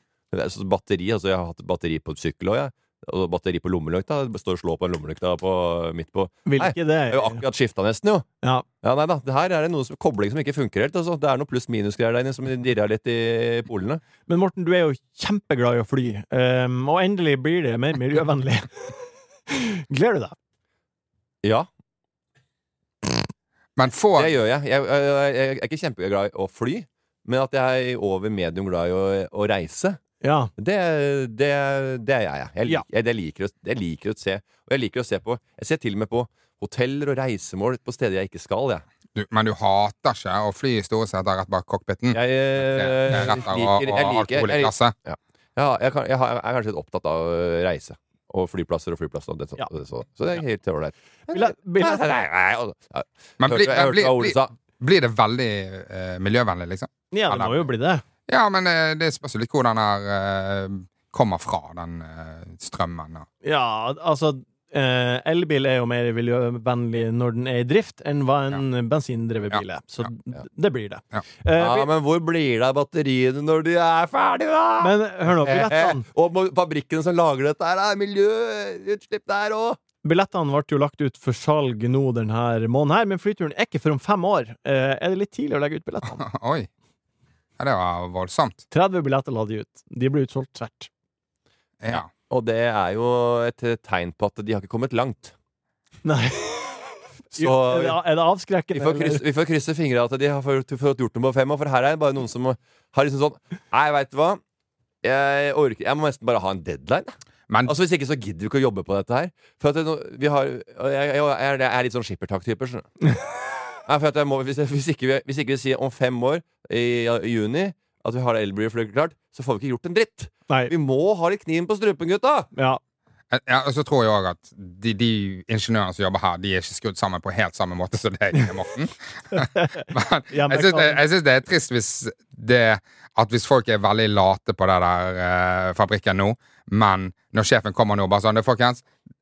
Det er så Batteri, altså Jeg har hatt batteri på sykkel òg, jeg. Og batteri på lommelykta. Jeg Står og slår på en lommelykta på, midt på. Vil Nei, ikke det. Jeg har jo akkurat skifta nesten, jo. Ja. Ja, nei da, det her er det noe som, kobling som ikke funker helt. Altså. Det er noe pluss-minus-greier der inne som dirrer litt i polene. Men Morten, du er jo kjempeglad i å fly, ehm, og endelig blir det mer miljøvennlig. Gleder du deg? Ja, Men får det gjør jeg. Jeg, jeg, jeg, jeg er ikke kjempeglad i å fly, men at jeg er over medium glad i å, å reise. Ja. Det, det, det er jeg. Jeg, lik, Ja. jeg, jeg, liker å, jeg liker å se. Og jeg liker å se på Jeg ser til og med på hoteller og reisemål på steder jeg ikke skal. Jeg, du, Men du hater ikke å fly i store seter rett bak cockpiten? jeg, Det eh, er rett der liker, og, jeg, liker, og alkohol i jeg, jeg, glasset. ja, jeg, kan- jeg, har- jeg er kanskje litt opptatt av eh, reise. Og flyplasser og flyplasser. Og det, sånt. Ja. så, så det er helt ålreit. Billa- billa- Nei, nei, nei, altså, ja. Men Hørte- blir- jeg men hørte blir- hva Ole blir- sa. Blir det veldig eh, miljøvennlig, liksom? ja, det må jo bli det. Ja, men eh, det spørs jo litt hvor den her eh, kommer fra, den eh, strømmen. Og. Ja, altså eh, Elbil er jo mer miljøvennlig når den er i drift, enn hva en bensindrevet bil er. Så Ja, ja. d- det blir det. Ja. Eh, Ja, vi- men hvor blir det av batteriene når de er ferdige, da? Eh, men sånn- hør nå, billettene og må- fabrikkene som lager dette, her, det er miljøutslipp der òg. Billettene ble jo lagt ut for salg nå denne måneden, her, men flyturen er ikke før om fem år. Eh, er det litt tidlig å legge ut billettene? Oi. Ja, det var voldsomt. 30 billetter la de ut. De ble utsolgt tvert. Ja. Og det er jo et tegn på at de har ikke kommet langt. Nei. Så er det, vi- er det avskrekkende? vi får eller? krysse, vi får krysse fingra at de har fått fått gjort noe på fem år, for her er det bare noen som har liksom sånn Nei, veit du hva? Jeg orker Jeg må nesten bare ha en deadline. Men Altså Hvis ikke så gidder vi ikke å jobbe på dette her. For at det, nå- vi har Jeg, jeg, jeg, er- jeg er litt sånn skippertak-typer. skjønner du. Nei, for at jeg må, hvis, jeg- hvis, ikke vi, hvis ikke vi sier om fem år, i, i juni, at vi har elbilflyet klart, så får vi ikke gjort en dritt. Nei. Vi må ha litt kniven på strupen, gutta! Ja. Eh, Ja, og så tror jeg òg at de, de ingeniørene som jobber her, de er ikke skrudd sammen på helt samme måte som deg, Morten. Men Ja, men jeg syns det, kan- jeg synes det er trist hvis det At hvis folk er veldig late på den der eh, fabrikken nå, men når sjefen kommer nå og bare sånn «Du, Folkens,